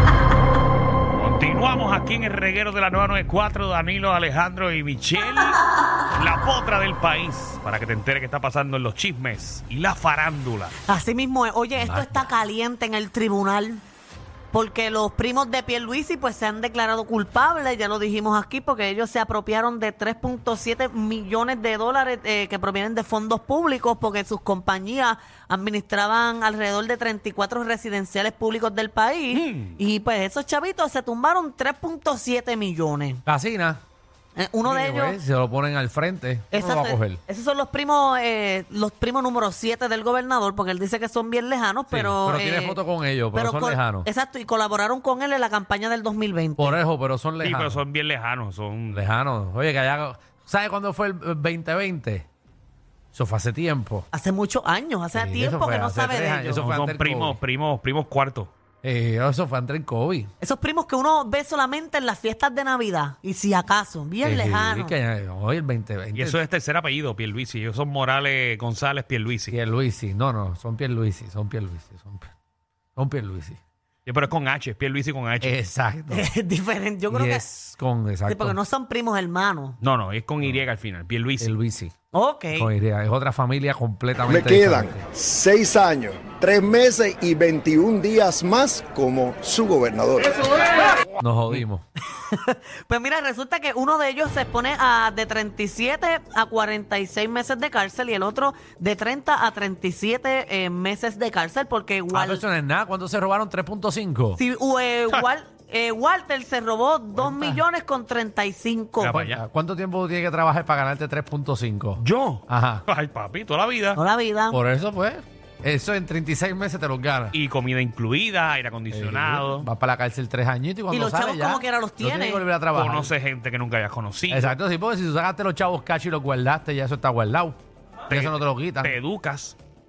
Continuamos aquí en el reguero de la 994, Danilo, Alejandro y Michelle, la potra del país, para que te entere qué está pasando en los chismes y la farándula. Así mismo es. Oye, esto está caliente en el tribunal. Porque los primos de Pierluisi pues se han declarado culpables, ya lo dijimos aquí, porque ellos se apropiaron de 3.7 millones de dólares eh, que provienen de fondos públicos, porque sus compañías administraban alrededor de 34 residenciales públicos del país. Mm. Y pues esos chavitos se tumbaron 3.7 millones. Casina. Eh, uno de Sí, ellos... pues, se lo ponen al frente. ¿Cómo lo va a Exacto. coger? Esos son los primos, eh, los primos número 7 del gobernador, porque él dice que son bien lejanos, pero. pero tiene eh, foto con ellos, pero son col- lejanos. Exacto, y colaboraron con él en la campaña del 2020. Por eso, pero son Sí, pero lejanos. son bien lejanos, son Lejanos. Oye, que allá. ¿Sabes cuándo fue el 2020? Eso fue hace tiempo. Hace muchos años, hace Sí, eso tiempo fue que no hace sabe tres de años. ellos. Eso fue son antes del primos, COVID. primos, primos cuartos. Eh, eso fue antes del COVID. Esos primos que uno ve solamente en las fiestas de Navidad, y si acaso, bien Sí, lejanos. Eh, que allá- Oye, el 2020. Y eso es tercer apellido, Pierluisi. Ellos son Morales González Pierluisi. Pierluisi. No, no, son Pierluisi, son Pierluisi. Son, son Pierluisi. Sí, Eh, Pero es con H, es Pierluisi con Eh. H. Exacto. Es diferente, yo creo Y que. sí, es con exacto. porque no son primos hermanos. No, no, es con Y al final, Pierluisi. Pierluisi. Ok. Con Y. Es otra familia Me completamente quedan diferente. seis años, tres meses y 21 días más como su gobernador. Nos jodimos. Pues mira, resulta que uno de ellos se expone a de 37 a 46 meses de cárcel y el otro de 30 a 37 eh, meses de cárcel porque Ah, igual pero eso no es nada. ¿Cuándo se robaron 3.5? si, u- eh, Wal- eh, Walter se robó 2 millones con 35. Mira, pa' allá. Ah, ¿Cuánto tiempo tiene que trabajar para ganarte 3.5? ¿Yo? Ajá. Ay, papi, toda la vida. Ah. No la vida. Por eso, pues, eso en 36 meses te los ganas. Y comida incluida, aire acondicionado. Vas para la cárcel tres añitos y cuando Y los sales chavos ya, como quiera los no tienes tiene. que volver a trabajar. Conoce gente que nunca hayas conocido. Exacto, sí, porque si tú sacaste los chavos cacho y los guardaste, ya eso está guardado. Te- Ya eso no te lo quitan. Te educas.